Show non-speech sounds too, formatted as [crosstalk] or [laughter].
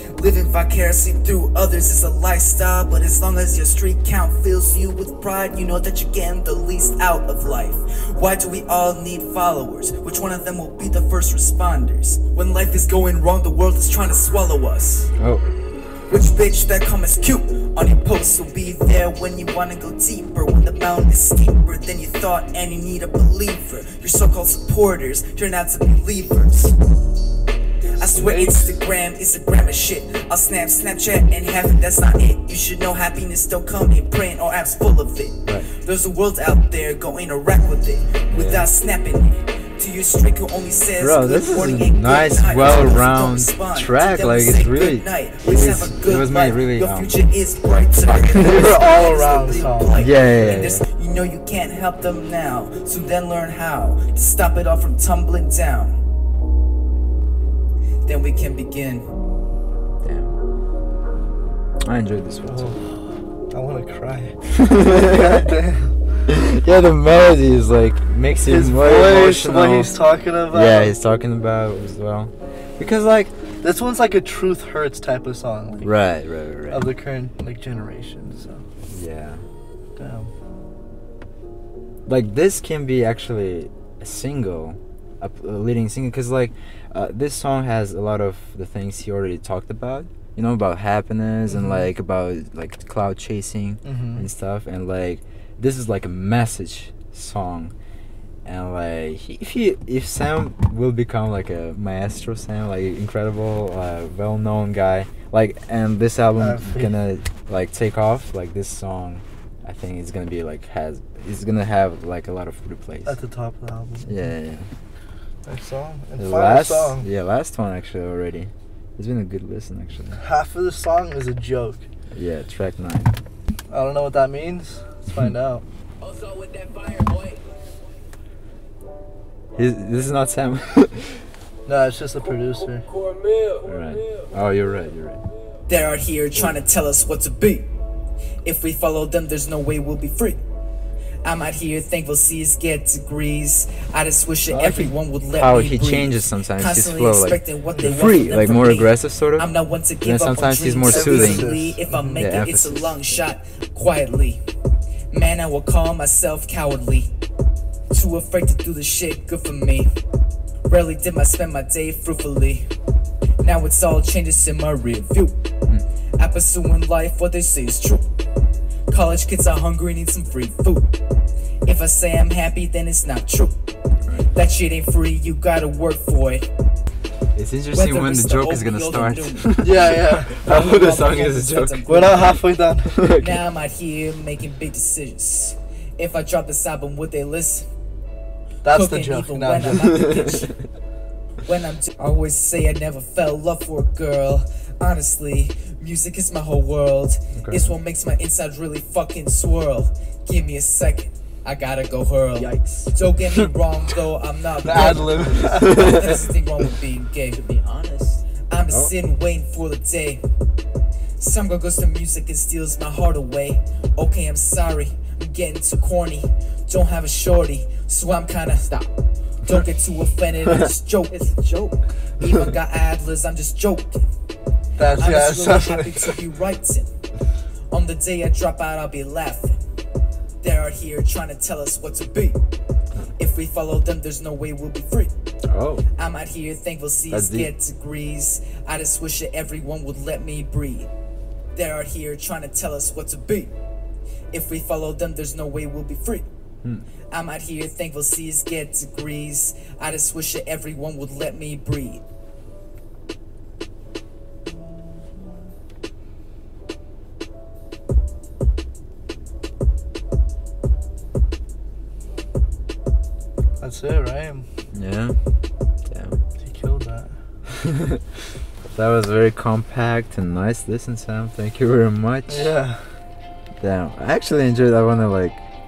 Living vicariously through others is a lifestyle, but as long as your street count fills you with pride, you know that you're getting the least out of life. Why do we all need followers? Which one of them will be the first responders? When life is going wrong, the world is trying to swallow us. Oh. Which bitch that comments cute on your post will be there when you wanna go deeper. When the mountain is steeper than you thought and you need a believer. Your so-called supporters turn out to be believers. I swear Instagram, Instagram is shit. I'll snap Snapchat and have it, that's not it. You should know happiness don't come in print or apps full of it. Right. There's a world out there, go interact with it without snapping it. To your streak who only says Bro, good this is a nice, well-round track, like, it's say really- good it was- have a it good was made life. really, Your um, future is brighter. It was all around song. blank. Yeah, yeah, yeah, You know you can't help them now, so then learn how to stop it all from tumbling down. Then we can begin. Damn. I enjoyed this one. too. I want to cry. [laughs] [laughs] Yeah, the melody is like makes it His more voice, emotional. what he's talking about. yeah, he's talking about as well. Because like, This one's like a truth hurts type of song. Like, right, right, right. Of the current like generation. So, yeah. damn. like this can be actually a single a leading single because like uh, this song has a lot of the things he already talked about you know about happiness Mhm. and like about like cloud chasing Mhm. and stuff and like this is like a message song and like if he if sam will become like a maestro sam like incredible uh, well-known guy like and this album faith. gonna like take off like this song i think it's gonna be like has it's gonna have like a lot of replays At the top of the album. yeah, yeah, yeah. Next song. And the last song. yeah last one actually already it's been a good listen actually Half of the song is a joke. yeah track nine I don't know what that means. Let's hmm. find out. He's, this is not sam [laughs] No, it's just a producer. right oh you're right you're right They're out here trying to tell us what to be. If we follow them, there's no way we'll be free. I'm out here thankful seas get degrees. I just wish that everyone would let how me he breathe. changes sometimes his flow like what they free like more aggressive sort of I'm not one to give up sometimes he's more soothing. easily. If I make Yeah, it, it's a long shot. Quietly, man, I will call myself cowardly. Too afraid to do the shit good for me. rarely did I spend my day fruitfully. Now it's all changes in my review. Hmm. I pursuing life, what they say is true. College kids are hungry, need some free food. If I say I'm happy, then it's not true. That shit ain't free, you gotta work for it. It's interesting Whether when it's the joke is gonna start. [laughs] the doom. Yeah, yeah. How the song is a joke. We're not halfway done. [laughs] Now I'm out here making big decisions. If I drop this album, would they listen? That's the Cooking joke. even No, when I'm out the kitchen. [laughs] When I'm, I always say I never fell in love for a girl. Honestly, music is my whole world. Okay. It's what makes my insides really fucking swirl. Give me a second, I gotta go hurl. Yikes. Don't get me [laughs] wrong though, I'm not. The ad lib. [laughs] There's nothing wrong with being gay. To be honest, I'm just Oh. sitting waiting for the day. Some girl goes to music and steals my heart away. Okay, I'm sorry, I'm getting too corny. Don't have a shorty, so I'm kinda stop. Don't get too offended, I'm just joking. It's a joke. Even got adlers, I'm just joking. That's I'm yeah. That's happy to be writing. On the day I drop out, I'll be laughing. They're out here trying to tell us what to be. If we follow them, there's no way we'll be free. Oh, I'm out here thankful deep. get degrees. I just wish that everyone would let me breathe. They're out here trying to tell us what to be. If we follow them, there's no way we'll be free. Hmm. I'm out here thankful sees get degrees. I just wish that everyone would let me breathe. That was very compact and nice. Listen, Sam. Thank you very much. Yeah. Damn. I actually enjoyed. I wanna like